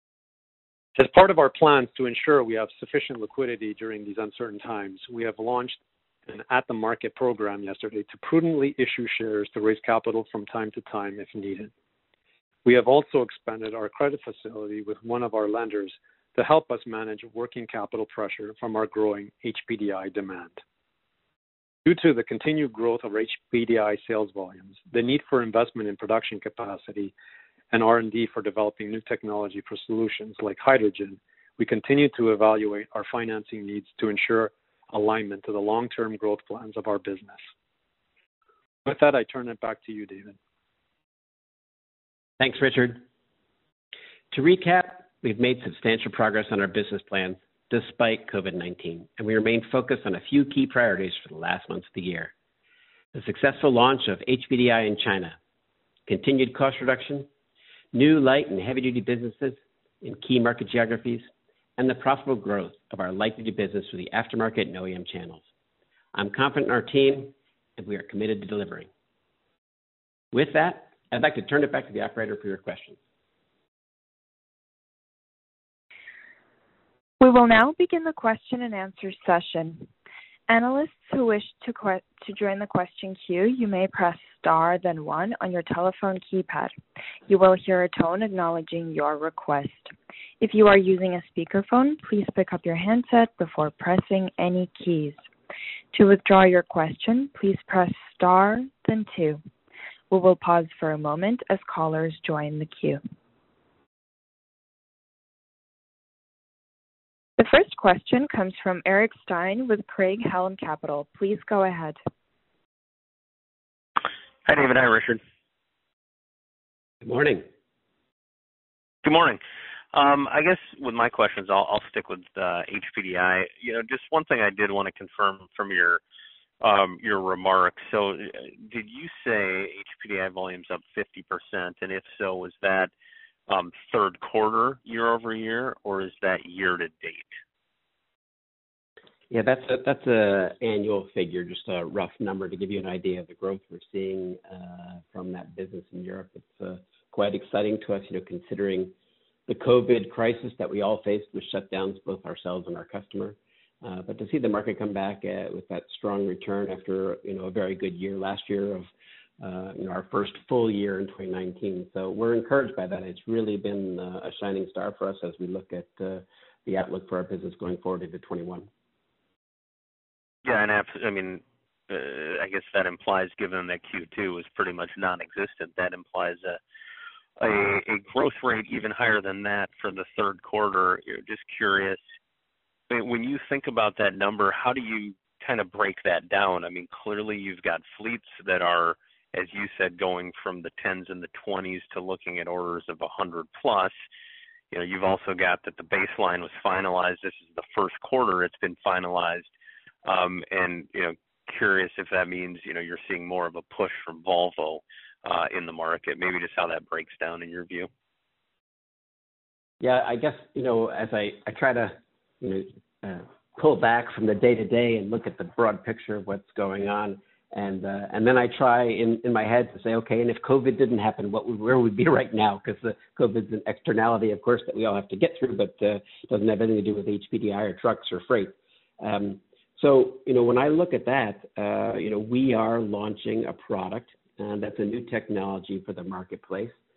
As part of our plans to ensure we have sufficient liquidity during these uncertain times, we have launched an at-the-market program yesterday to prudently issue shares to raise capital from time to time if needed. We have also expanded our credit facility with one of our lenders to help us manage working capital pressure from our growing HPDI demand. Due to the continued growth of HPDI sales volumes, the need for investment in production capacity, and R&D for developing new technology for solutions like hydrogen, we continue to evaluate our financing needs to ensure alignment to the long-term growth plans of our business. With that, I turn it back to you, David. Thanks, Richard. To recap, we've made substantial progress on our business plan despite COVID-19, and we remain focused on a few key priorities for the last months of the year. The successful launch of HPDI in China, continued cost reduction, new light and heavy-duty businesses in key market geographies, and the profitable growth of our light-duty business through the aftermarket and OEM channels. I'm confident in our team, and we are committed to delivering. With that, I'd like to turn it back to the operator for your questions. We will now begin the question and answer session. Analysts who wish to join the question queue, you may press star then one on your telephone keypad. You will hear a tone acknowledging your request. If you are using a speakerphone, please pick up your handset before pressing any keys. To withdraw your question, please press star then two. We will pause for a moment as callers join the queue. The first question comes from Eric Stine with Craig-Hallum Capital. Please go ahead. Hi, David. Hi, Richard. Good morning. Good morning. Um, I guess with my questions, I'll stick with uh, HPDI. You know, just one thing I did want to confirm from your um your remarks. So, uh, did you say HPDI volume's up 50%? And if so, was that um, third quarter year-over-year, or is that year to date? Yeah, that's an annual figure, just a rough number to give you an idea of the growth we're seeing uh, from that business in Europe. It's quite exciting to us, you know, considering the COVID crisis that we all faced with shutdowns, both ourselves and our customer. Uh, but to see the market come back with that strong return after you know a very good year last year of uh, you know our first full year in 2019. so We're encouraged by that. It's really been a shining star for us as we look at the outlook for our business going forward into 2021. Yeah, and abs- I mean, I guess that implies, given that Q2 was pretty much non-existent, that implies a growth rate even higher than that for the third quarter. You're Just curious, when you think about that number, how do you kind of break that down? I mean, clearly you've got fleets that are, as you said, going from the 10s and the 20s to looking at orders of 100 plus. You know, you've also got that the baseline was finalized. This is the first quarter it's been finalized. Um, and, you know, curious if that means, you know, you're seeing more of a push from Volvo Uh, in the market. Maybe just how that breaks down in your view. Yeah, I guess, you know, as I try to, you know, uh, pull back from the day-to-day and look at the broad picture of what's going on, and uh, then I try in my head to say, "Okay, and if COVID didn't happen, where would we be right now?" Because the COVID's an externality, of course, that we all have to get through, but doesn't have anything to do with HPDI or trucks or freight. Um, so, you know, when I look at that, you know, we are launching a product that's a new technology for the marketplace.